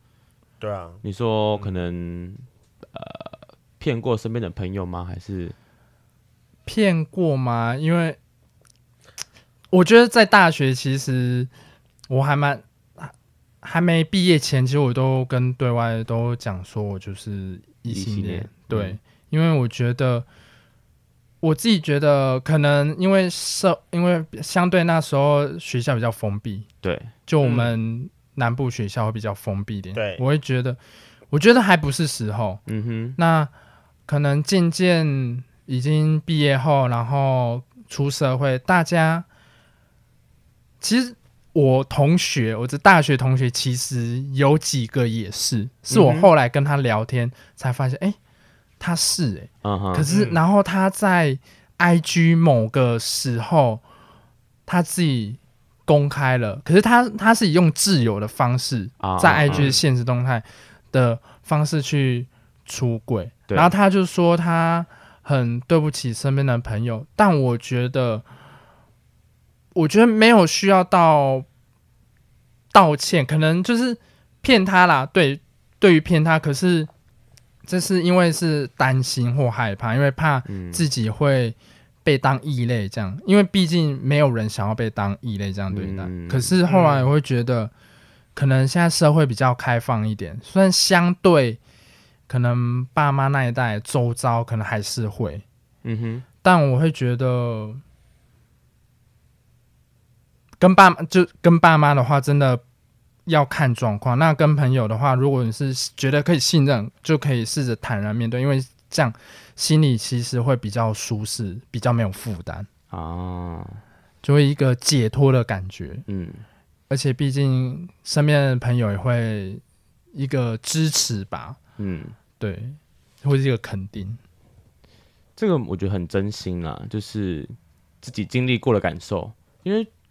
对啊，你说可能呃骗过身边的朋友吗？还是骗过吗？因为我觉得在大学，其实我还蛮还没毕业前，其实我都跟对外都讲说，我就是异异性性恋恋。对嗯，因为我觉得我自己觉得，可能因为社，因为相对那时候学校比较封闭，对，就我们南部学校会比较封闭一点。对我会觉得，我觉得还不是时候。嗯哼，那可能渐渐已经毕业后，然后出社会，大家其实我同学，我这大学同学其实有几个也是，是我嗯哼后来跟他聊天才发现，哎、他是哎、嗯哼，可是嗯然后他在 IG 某个时候他自己公开了，可是他他是以用自由的方式，啊在啊 IG 啊的现实动态的方式去出轨，对然后他就说他很对不起身边的朋友，但我觉得，我觉得没有需要到道歉，可能就是骗他啦，对，对于骗他，可是这是因为是担心或害怕，因为怕嗯自己会被当异类这样，因为毕竟没有人想要被当异类这样对待。嗯可是后来我会觉得，可能现在社会比较开放一点，虽然相对可能爸妈那一代周遭可能还是会，嗯哼，但我会觉得。跟爸就跟爸妈的话，真的要看状况。那跟朋友的话，如果你是觉得可以信任，就可以试着坦然面对，因为这样心里其实会比较舒适，比较没有负担，啊，就会一个解脱的感觉。嗯，而且毕竟身边的朋友也会一个支持吧，嗯，对，或是一个肯定。这个我觉得很真心啦，就是自己经历过的感受，因为